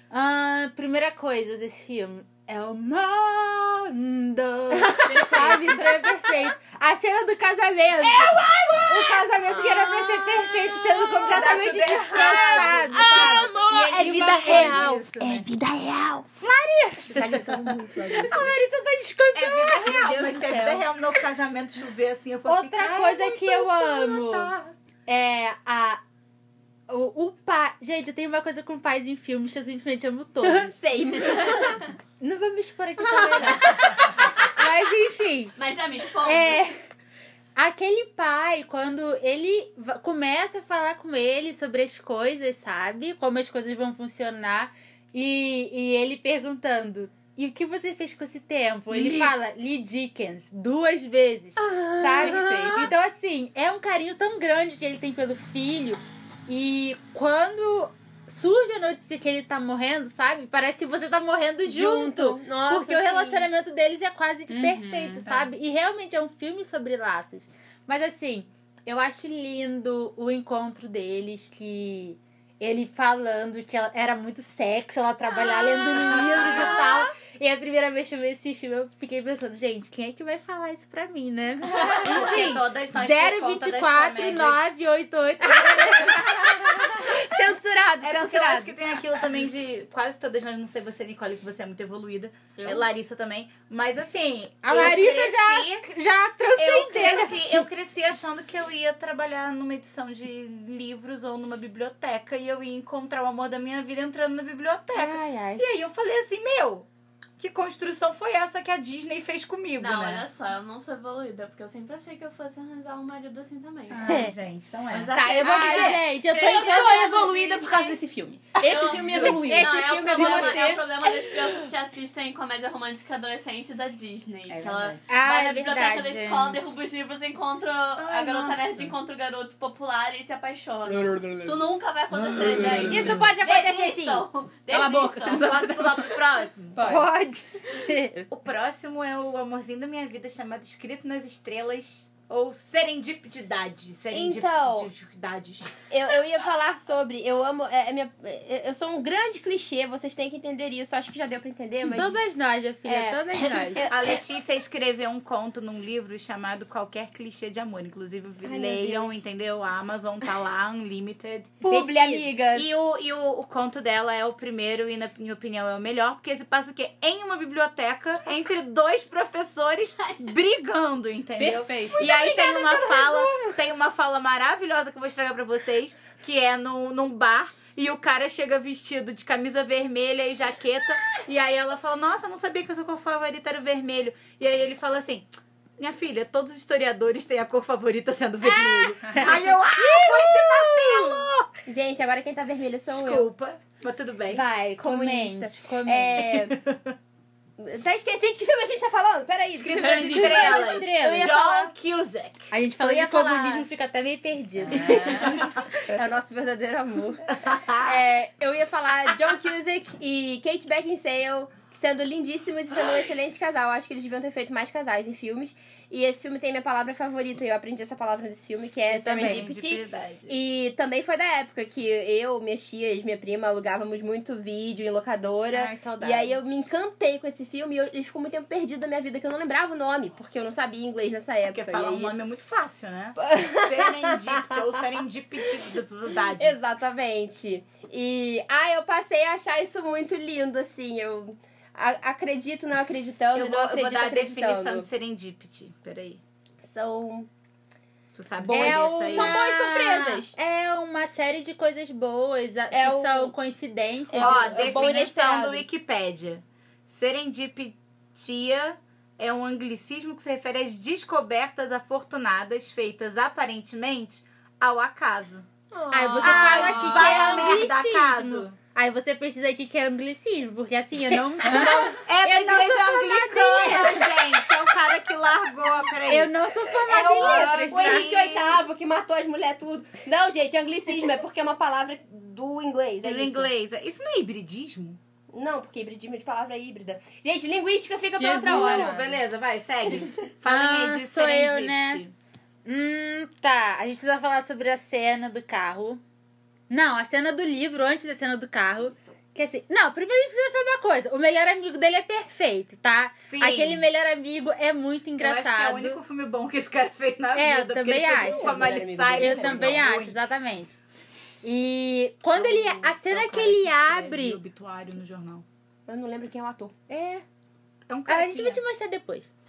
Ah, primeira coisa desse filme é o mundo. sabe? Isso é perfeito. A cena do casamento. O casamento que era pra ser perfeito, sendo completamente Tá tudo errado. Ah, destroçado. sabe? E é ele vida uma coisa real. disso, né? É vida real. Tá gritando muito, Larissa. A Larissa tá descontando. É vida real, Deus mas do se é céu. vida real no meu casamento chover assim, eu vou Outra ficar, "Ai, coisa vamos que eu dançar, amo tá?" é a. O, o pai. Gente, eu tenho uma coisa com pais em filmes, assim, eu simplesmente amo todos. Sei. Não vou me expor aqui também, não. Mas enfim. Mas já me expõe. É. Aquele pai, quando ele va- começa a falar com ele sobre as coisas, sabe? Como as coisas vão funcionar. E, e ele perguntando: E o que você fez com esse tempo? Ele fala Lee Dickens duas vezes, sabe? Então, assim, é um carinho tão grande que ele tem pelo filho. E quando surge a notícia que ele tá morrendo, sabe? Parece que você tá morrendo junto. Nossa, Porque o sim. relacionamento deles é quase que Uhum, perfeito, é. sabe? E realmente é um filme sobre laços. Mas assim, eu acho lindo o encontro deles, que ele falando que ela era muito sexy, ela trabalhar lendo livros e tal. E a primeira vez que eu vi esse filme, eu fiquei pensando, gente, quem é que vai falar isso pra mim, né? Porque Enfim, todas nós, por Então, conta né, das comédias, 024-988. Censurado, É porque eu censurado. acho que tem aquilo também de quase todas nós, não sei você, Nicole, que você é muito evoluída. Eu? É, Larissa também. Mas assim. A eu Larissa cresci, Já Eu transcendeu. cresci, eu cresci achando que eu ia trabalhar numa edição de livros ou numa biblioteca e eu ia encontrar o amor da minha vida entrando na biblioteca. Ai, ai. E aí eu falei assim: meu, que construção foi essa que a Disney fez comigo, Tipo, Não, é né? olha só, eu não sou evoluída, porque eu sempre achei que eu fosse arranjar um marido assim também. Ah. Ai, gente, então é. Mas já- Tá, eu vou dizer. Ai, gente, eu tô Eu entendendo. sou evoluída por causa desse filme. Esse Eu filme juro. evoluiu. Não, é o, filme problema, você- é o problema das crianças que assistem comédia romântica adolescente da Disney. É que ela verdade. Ah, vai é na biblioteca da verdade, escola, gente. derruba os livros, encontra a Ai, garota nossa. nerd, encontra o garoto popular e se apaixona. Isso nunca vai acontecer, gente. Isso pode acontecer sim. Desistam. Cala a boca, Desistam. Posso pular pro próximo? Pode. O próximo é o amorzinho da minha vida chamado Escrito nas Estrelas ou Serendipidade. Serendipidades. Eu, eu ia falar sobre. Eu amo. É, é minha, é- eu sou um grande clichê, vocês têm que entender isso. Acho que já deu pra entender, mas. Todas nós, minha filha, É. todas nós. A Letícia escreveu um conto num livro chamado Qualquer Clichê de Amor. Inclusive, meu leiam, Deus. entendeu? A Amazon tá lá, Unlimited. Publi, Pesquisa. amigas. E, o, e o, o conto dela é o primeiro e, na minha opinião, é o melhor. Porque se passa o quê? Em uma biblioteca, entre dois professores atores brigando, entendeu? Perfeito. E aí tem uma fala, tem uma fala maravilhosa que eu vou estragar pra vocês, que é num, num bar. E o cara chega vestido de camisa vermelha e jaqueta. e aí ela fala, nossa, eu não sabia que o seu cor favorita era o vermelho. E aí ele fala assim, minha filha, todos os historiadores têm a cor favorita sendo vermelho. aí eu, ah, foi esse Gente, agora quem tá vermelho sou martelo! eu. Desculpa, mas tudo bem. Vai, Comunista. comente, comente. É... Tá esquecido de que filme a gente tá falando? Peraí, tá Escritora de esqueci. estrelas. Eu ia falar- John Cusack. A gente falou Eu ia de comunismo, falar- fica até meio perdido. É o nosso verdadeiro amor. É, eu ia falar John Cusack e Kate Beckinsale sendo lindíssimos e sendo um excelente casal. Acho que eles deviam ter feito mais casais em filmes. E esse filme tem minha palavra favorita. e Eu aprendi essa palavra nesse filme, que é serendipity. E também foi da época que eu, minhas tias, minha prima alugávamos muito vídeo em locadora. Ai, saudade. E aí eu me encantei com esse filme e eu- ele ficou muito tempo perdido da minha vida, que eu não lembrava o nome, porque eu não sabia inglês nessa época. Porque falar E um aí- nome é muito fácil, né? Serendipity ou serendipitidade. Exatamente. E ah, eu passei a achar isso muito lindo, assim. Eu a- acredito não acreditando, Eu vou, não eu vou acredito dar a definição acreditando. de serendipity. Peraí. São Tu sabe Boas- disso É aí? São boas surpresas. É uma série de coisas boas, a- É que o- são coincidências. Ó, é bom e definição inesperado. do Wikipédia. Serendipitia é um anglicismo que se refere às descobertas afortunadas feitas aparentemente ao acaso. Aí Ah, você fala aqui que vai é a merda, anglicismo. acaso. Aí você precisa aqui que é anglicismo, porque assim, eu não, É da Eu não igreja anglicana, gente. É o cara que largou, peraí. eu não sou é formada em letras, o, o tá? Henrique VIII que matou as mulheres tudo. Não, gente, anglicismo é porque é uma palavra do inglês. É Em isso. inglês. Isso não é hibridismo? Não, porque hibridismo é de palavra híbrida. Gente, linguística fica pra outra Jesus. hora. Não, beleza, vai, segue. Fala Ah, aí de sou eu, serendipity. né? Hum, tá. A gente precisa falar sobre a cena do carro. Não, a cena do livro antes da cena do carro. Que assim, não, primeiro a gente precisa falar uma coisa. O melhor amigo dele é perfeito, tá? Sim. Aquele melhor amigo é muito Eu acho que é o engraçado. único filme bom que esse cara fez na É, eu vida. porque também ele fez um acho. Com a Miley Eu Cyrus, Eu foi também tão acho, é ruim. É exatamente. E quando ele. A cena que ele abre. obituário no jornal. Eu não lembro quem é o ator. É. É um cara. A gente vai te mostrar depois.